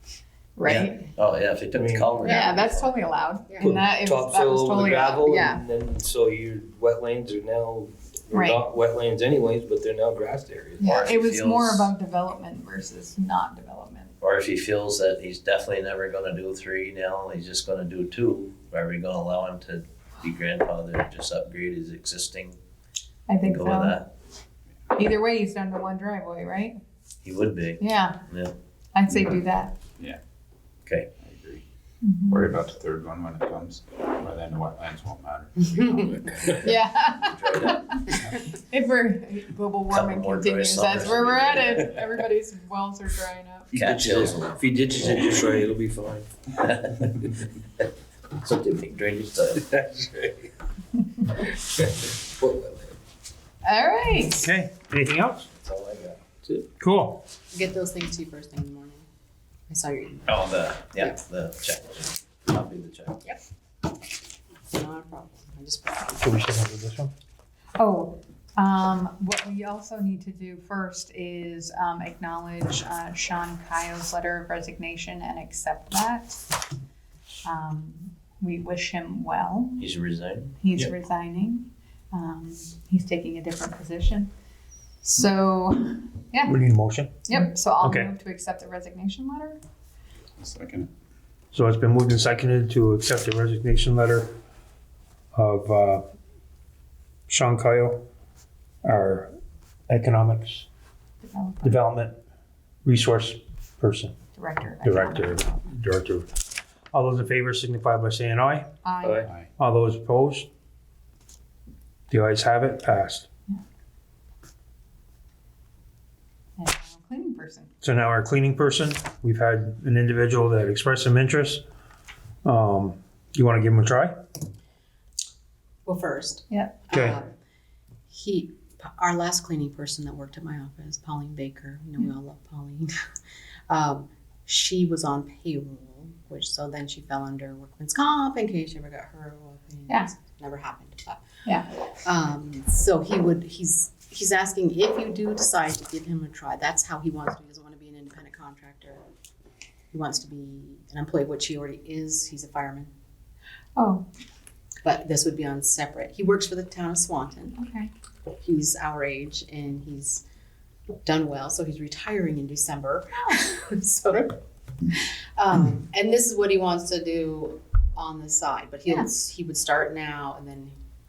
right. Oh, yeah, if they took the culvert out. Yeah, that's totally allowed. Yeah. And that put is, that was topsoil over the totally allowed, gravel. yeah. And then, so your wetlands are now, they're Right. not wetlands anyways, but they're now grassed areas. Or Yeah, if it it was more feels- about development versus not development. Or if he feels that he's definitely never gonna do three now, he's just gonna do two, are we gonna allow him to be grandfathered, just upgrade his existing? I think Go with so. that, Either way, he's done the one driveway, right? he would be, Yeah. Yeah. I'd say do that. I agree. Mhm. Mm-hmm. Worry about the third one when it comes, by then the wetlands won't matter. Yeah. If we're, global warming Couple more dry continues, that's summers. where we're at it. Everybody's wells are drying up. If you Cat ditch it- hills. If he ditches it just right, it'll be fine. so they think drainage stuff. That's right. What wetland? All right. Okay, anything else? That's all I got. Cool. Get those things to you first thing in the morning. I saw your email, Oh, the, yeah, the check, copy the check. not a problem, I just. So we should handle this one? Oh, um, what we also need to do first is, um, acknowledge, uh, Sean Kyo's letter of resignation and accept that. Um, we wish him well. He's resigned? He's Yeah. resigning. Um, he's taking a different position. So, We need a motion. yep, so I'll Okay. move to accept the resignation letter. Second. So it's been moved and seconded to accept the resignation letter of uh, Sean Kyle, our economics Developer, development resource person, Director. director, director. All those in favor signify by saying aye. Aye. Aye. All those opposed? The ayes have it, passed. And now cleaning person. So now our cleaning person, we've had an individual that expressed some interest. Um, You want to give him a try? Well, first. Yeah. Okay. um, He, our last cleaning person that worked at my office, Pauline Baker, you know, we all love Pauline. Um, she was on payroll, which, so then she fell under workman's comp in case she ever got hurt or anything. Yeah. Never happened, but. Yeah. Um, so he would, he's, he's asking if you do decide to give him a try, that's how he wants to, he doesn't want to be an independent contractor. He wants to be an employee, which he already is, he's a fireman, Oh, but this would be on separate. He works for the town of Swanton okay. he's our age and he's done well, so he's retiring in December. so, um, and this is what he wants to do on the side, but he'll he would start now and then